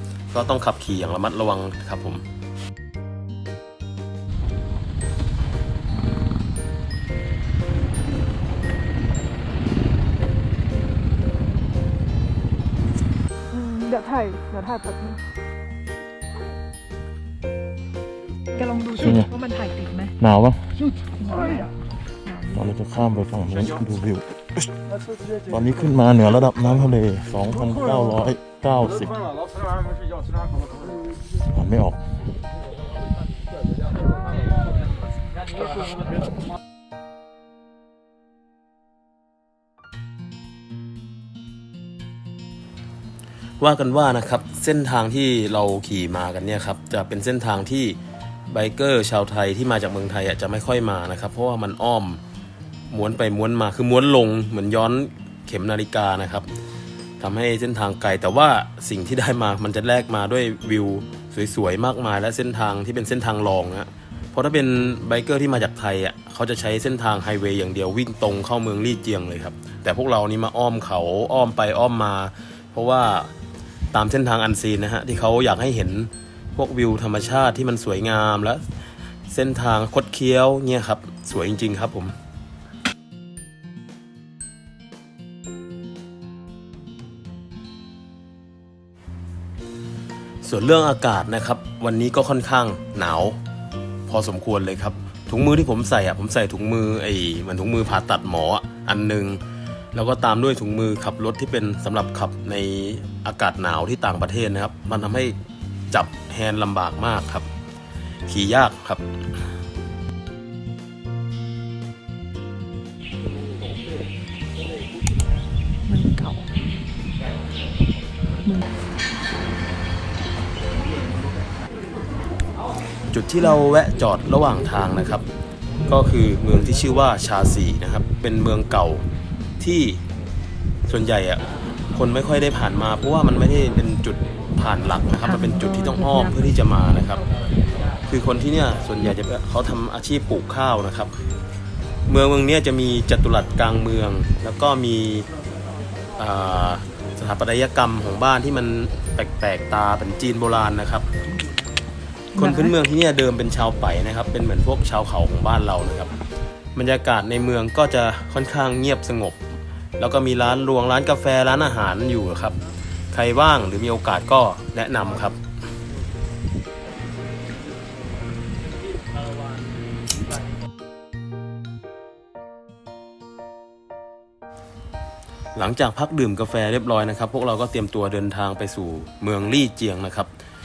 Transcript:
ก็ต้องขับขี่อย่างระมัดระวังครับผมเดี๋ยวถ่ายเดี๋ยวถ่ายแป๊บนึงแกลองดูสิเป็นไงว่ามันถ่ายติดไหมหนาวปะหนาวอะเราจะข้ามไปฝั่งนู้นดูวิว ตอนนี้ขึ้นมาเหนือระดับน้ำทะเล 2,990อ่านไม่ออก ว่ากันว่านะครับเส้นทางที่เราขี่มากันเนี่ยครับจะเป็นเส้นทางที่ไบเกอร์ชาวไทยที่มาจากเมืองไทยจะไม่ค่อยมานะครับ เพราะว่ามันอ้อม ม้วนไปม้วนมาคือม้วนลงเหมือนย้อนเข็มนาฬิกานะครับทำให้เส้นทางไกลแต่ว่าสิ่งที่ได้มามันจะแลกมาด้วยวิวสวยๆมากมาย และเส้นทางที่เป็นเส้นทางรองนะเพราะถ้าเป็นไบเกอร์ที่มาจากไทยอะเขาจะใช้เส้นทางไฮเวย์อย่างเดียววิ่งตรงเข้าเมืองลี่เจียงเลยครับ แต่พวกเรานี่มาอ้อมเขาอ้อมไปอ้อมมา เพราะว่าตามเส้นทางอันซีนนะฮะที่เขาอยากให้เห็นพวกวิวธรรมชาติที่มันสวยงามและเส้นทางคดเคี้ยวเนี่ยครับ สวยจริง ๆ ครับผม ส่วนเรื่องอากาศนะครับ วันนี้ก็ค่อนข้างหนาว พอสมควรเลยครับ ถุงมือที่ผมใส่อะผมใส่ถุงมือไอ้เหมือนถุงมือผ่าตัดหมออันหนึ่งแล้วก็ตามด้วยถุงมือขับรถที่เป็นสำหรับขับในอากาศหนาวที่ต่างประเทศนะครับ มันทำให้จับแฮนด์ลำบากมากครับ ขี่ยากครับ จุดที่เราแวะจอดระหว่างทางนะครับ ก็คือเมืองที่ชื่อว่าชาซีนะครับ เป็นเมืองเก่าที่ส่วนใหญ่อะคนไม่ค่อยได้ผ่านมาเพราะว่ามันไม่ได้เป็นจุดผ่านหลักนะครับ มันเป็นจุดที่ต้องอ้อมเพื่อที่จะมานะครับ คือคนที่เนี่ยส่วนใหญ่จะเขาทำอาชีพปลูกข้าวนะครับ เมืองเมืองเนี้จะมีจัตุรัสกลางเมือง แล้วก็มีสถาปัตยกรรมของบ้านที่มันแปลกๆตาเป็นจีนโบราณนะครับ คนพื้นเมืองที่เนี่ยเดิมเป็นชาวไป่นะครับ เป็นเหมือนพวกชาวเขาของบ้านเรานะครับ บรรยากาศในเมืองก็จะค่อนข้างเงียบสงบ แล้วก็มีร้านรวงร้านกาแฟร้านอาหารอยู่ครับ ใครว่างหรือมีโอกาสก็แนะนำครับหลังจากพักดื่มกาแฟเรียบร้อยนะครับ พวกเราก็เตรียมตัวเดินทางไปสู่เมืองลี่เจียงนะครับ